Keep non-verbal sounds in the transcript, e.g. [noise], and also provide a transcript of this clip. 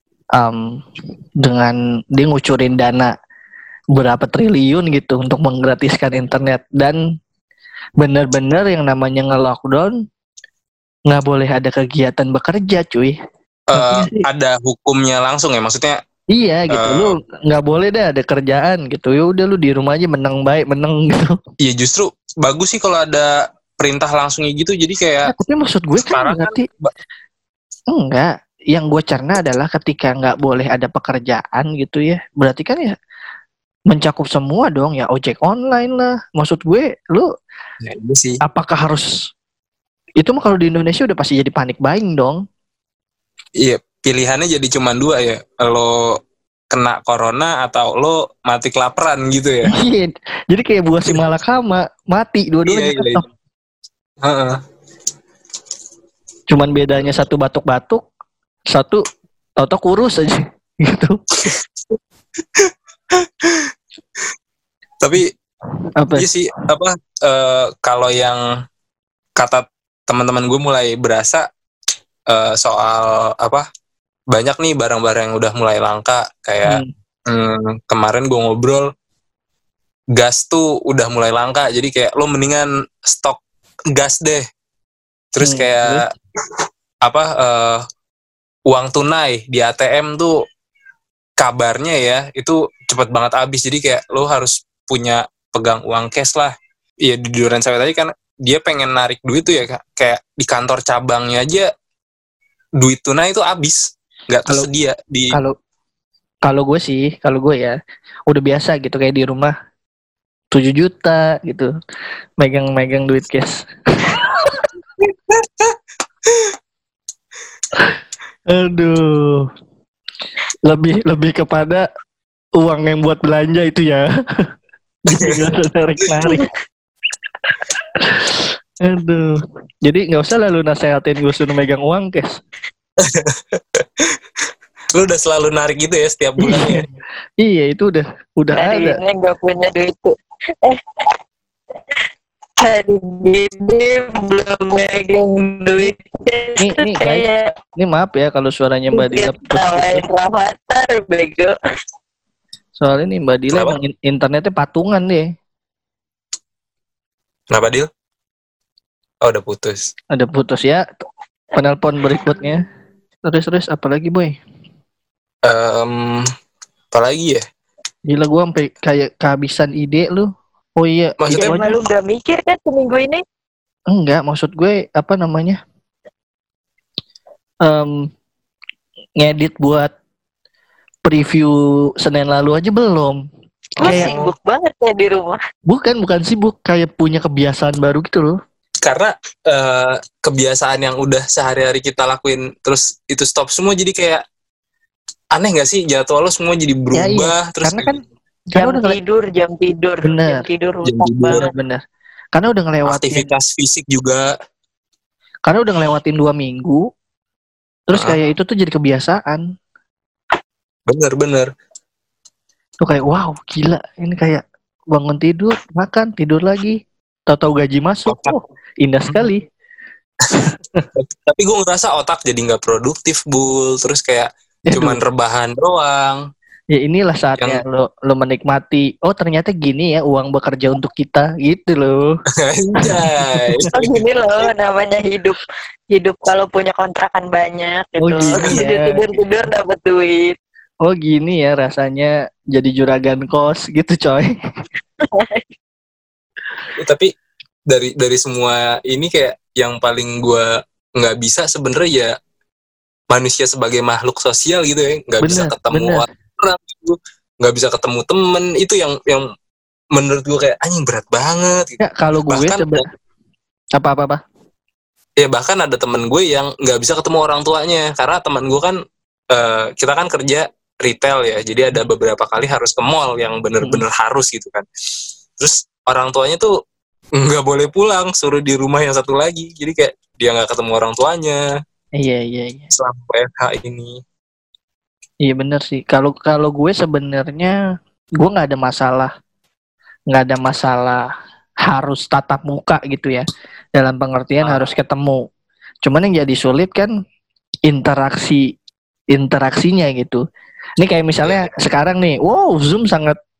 um, dengan dia ngucurin dana berapa triliun gitu untuk menggratiskan internet. Dan bener-bener yang namanya nge-lockdown nggak boleh ada kegiatan bekerja cuy. Eh, ada hukumnya langsung ya? Maksudnya iya gitu. Eh. lu nggak boleh deh ada kerjaan gitu. Ya udah lu di rumah aja menang baik menang [laughs] gitu. Ya justru bagus sih kalau ada perintah langsungnya gitu. Jadi kayak Ya, tapi maksud gue kan kan berarti ba- enggak. Yang gue cerna adalah ketika nggak boleh ada pekerjaan gitu ya. Berarti kan ya mencakup semua dong. Ya ojek online lah. Maksud gue lu ya, iya sih. apakah harus itu mah kalau di Indonesia udah pasti jadi panik buying dong. Iya pilihannya jadi cuma dua ya lo kena corona atau lo mati kelaparan gitu ya [laughs] Iya, jadi kayak buah si malakama mati dua-duanya Iya, iya. Heeh. Cuman bedanya satu batuk-batuk, satu tau kurus aja [laughs] gitu. tapi Apa? iya sih apa eh, kalau yang kata teman-teman gue mulai berasa eh, soal apa banyak nih barang-barang yang udah mulai langka kayak Hmm. Hmm, kemarin gue ngobrol gas tuh udah mulai langka jadi kayak lo mendingan stok gas deh. Terus Hmm, kayak apa eh, uang tunai di ATM tuh kabarnya ya itu cepet banget habis. Jadi kayak lo harus punya pegang uang cash lah. Iya di duran saya tadi kan dia pengen narik duit tuh ya kayak di kantor cabangnya aja duit tunai itu habis nggak Kalau- tersedia di Kalau kalau gue sih, kalau gue ya udah biasa gitu kayak di rumah 7 juta gitu. Megang-megang duit cash. [laughs] Aduh. Lebih lebih kepada uang yang buat belanja itu ya. [laughs] [laughs] Usah narik-narik. Aduh. Jadi nggak usah lah lu nasehatin gue suruh megang uang cash. Lu udah selalu narik gitu ya setiap bulannya [laughs] Iya itu udah udah hari ada. ini gak punya duit tuh eh hari ini belum megang duit Nih, nih, [laughs] guys. kayak Ini maaf ya kalau suaranya Mbak Dila putus. tawain Rafathar bego Soalnya nih Mbak Dila emang in- internetnya patungan deh. kenapa Dil? oh udah putus Ada putus ya. Penelpon berikutnya. Terus terus apalagi boy? Em, apalagi ya Gila gua sampai kayak kehabisan ide lu. Oh iya, Maksudnya aja. lu gak mikir kan seminggu ini enggak maksud gue apa namanya? Em ngedit buat preview Senin lalu aja belum. Lu Kayak sibuk banget ya di rumah bukan bukan sibuk kayak punya kebiasaan baru gitu loh. karena eh, kebiasaan yang udah sehari-hari kita lakuin terus itu stop semua jadi kayak aneh gak sih? Jadwal lo semua jadi berubah terus Karena kan karena jam udah tidur jam tidur Bener. jam tidur Jam tidur. banget. Bener. Karena udah ngelewatin aktivitas fisik juga. Karena udah ngelewatin dua minggu terus Ah. kayak itu tuh jadi kebiasaan. Bener-bener tuh kayak wow gila ini kayak bangun tidur makan tidur lagi. Tahu-tahu gaji masuk. Otak. oh indah sekali. [laughs] Tapi gue ngerasa otak jadi nggak produktif bul. Terus kayak [laughs] Cuman rebahan doang ya inilah saatnya lo lo menikmati oh ternyata gini ya uang bekerja untuk kita gitu loh [laughs] Anjay. [laughs] Oh gini loh namanya hidup hidup kalau punya kontrakan banyak gitu. Oh, gini ya. tidur tidur dapat duit. oh gini ya rasanya jadi juragan kos gitu coy Ya, tapi dari dari semua ini kayak yang paling gua nggak bisa sebenarnya ya manusia sebagai makhluk sosial gitu ya nggak bisa ketemu bener. orang gitu. Nggak bisa ketemu temen itu yang yang menurut gua kayak anjing berat banget gitu. ya kalau gue Bahkan- seben- apa apa apa? Ya bahkan ada temen gue yang nggak bisa ketemu orang tuanya karena teman gue kan eh, kita kan kerja retail ya jadi ada beberapa kali harus ke mall yang bener-bener harus gitu kan. Terus orang tuanya tuh nggak boleh pulang suruh di rumah yang satu lagi jadi kayak dia nggak ketemu orang tuanya iya iya iya selama WFH ini Iya bener sih. Kalau kalau gue sebenarnya gue nggak ada masalah, nggak ada masalah harus tatap muka gitu ya. Dalam pengertian Ah. harus ketemu. Cuman yang jadi sulit kan interaksi interaksinya gitu. Ini kayak misalnya sekarang nih, wow Zoom sangat